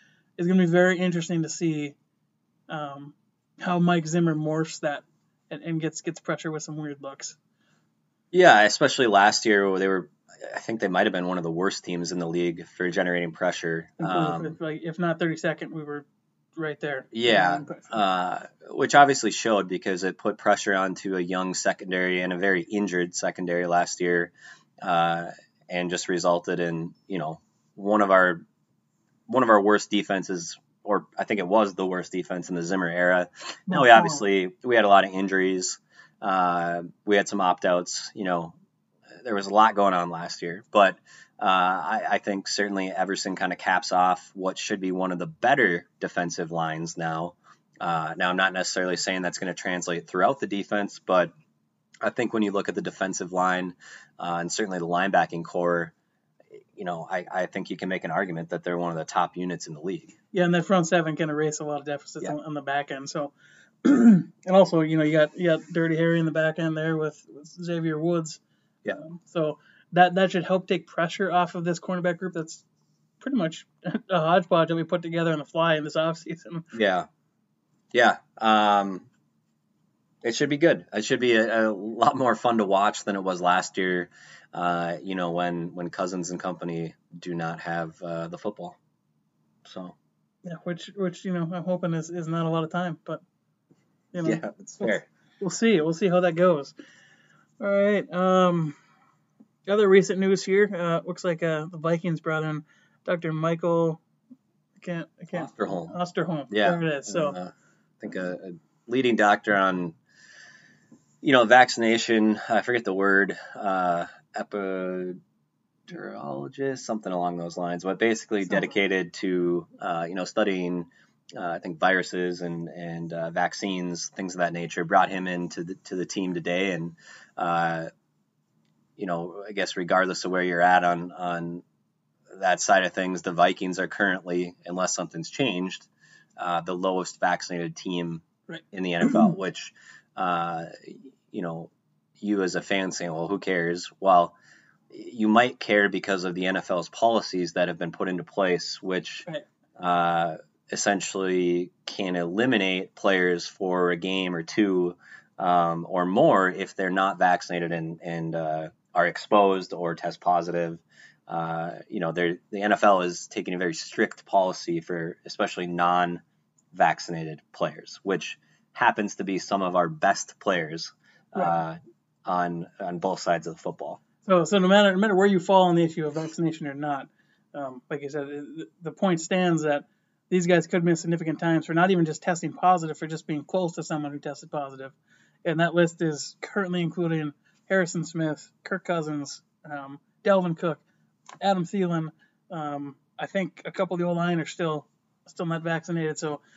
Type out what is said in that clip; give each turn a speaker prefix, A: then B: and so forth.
A: is going to be very interesting to see um, how Mike Zimmer morphs that and, and gets gets pressure with some weird looks.
B: Yeah, especially last year where they were, I think they might have been one of the worst teams in the league for generating pressure. Um,
A: if, like, if not 32nd, we were right there.
B: Yeah, uh, which obviously showed because it put pressure onto a young secondary and a very injured secondary last year, uh, and just resulted in you know one of our one of our worst defenses, or I think it was the worst defense in the Zimmer era. Now we obviously we had a lot of injuries, uh, we had some opt outs. You know, there was a lot going on last year, but uh, I, I think certainly Everson kind of caps off what should be one of the better defensive lines now. Uh, now, I'm not necessarily saying that's going to translate throughout the defense, but I think when you look at the defensive line uh, and certainly the linebacking core, you know, I, I think you can make an argument that they're one of the top units in the league.
A: Yeah, and that front seven can erase a lot of deficits
B: Yeah.
A: on, on the back end. So, and also, you know, you got you got Dirty Harry in the back end there with, with Xavier Woods.
B: Yeah.
A: Um, so that that should help take pressure off of this cornerback group that's pretty much a hodgepodge that we put together on the fly in this offseason.
B: Yeah, yeah. Um, it should be good. It should be a, a, lot more fun to watch than it was last year. Uh, you know, when when Cousins and company do not have uh, the football. So.
A: Yeah, which which you know I'm hoping is, is not a lot of time, but
B: you know, yeah, it's fair.
A: We'll, we'll see. We'll see how that goes. All right. Um, other recent news here. Uh, looks like uh, the Vikings brought in Dr. Michael. I can't. I can't.
B: Osterholm.
A: Osterholm.
B: Yeah.
A: There it is. So.
B: Uh, I think a, a, leading doctor on, you know, vaccination. I forget the word. Uh, epidurologist, something along those lines. But basically dedicated to, uh, you know, studying. Uh, I think viruses and and uh, vaccines, things of that nature. Brought him into the to the team today, and uh, you know, I guess regardless of where you're at on on that side of things, the Vikings are currently, unless something's changed, uh, the lowest vaccinated team
A: right.
B: in the NFL. which, uh, you know, you as a fan saying, "Well, who cares?" Well, you might care because of the NFL's policies that have been put into place, which
A: right.
B: Uh, essentially can eliminate players for a game or two um, or more if they're not vaccinated and and uh, are exposed or test positive. Uh, you know, the NFL is taking a very strict policy for especially non-vaccinated players, which happens to be some of our best players right. uh, on on both sides of the football.
A: So, so no matter no matter where you fall on the issue of vaccination or not, um, like I said, the point stands that these guys could miss significant times for not even just testing positive, for just being close to someone who tested positive. And that list is currently including Harrison Smith, Kirk Cousins, um, Dalvin Cook, Adam Thielen. Um, I think a couple of the old line are still still not vaccinated. So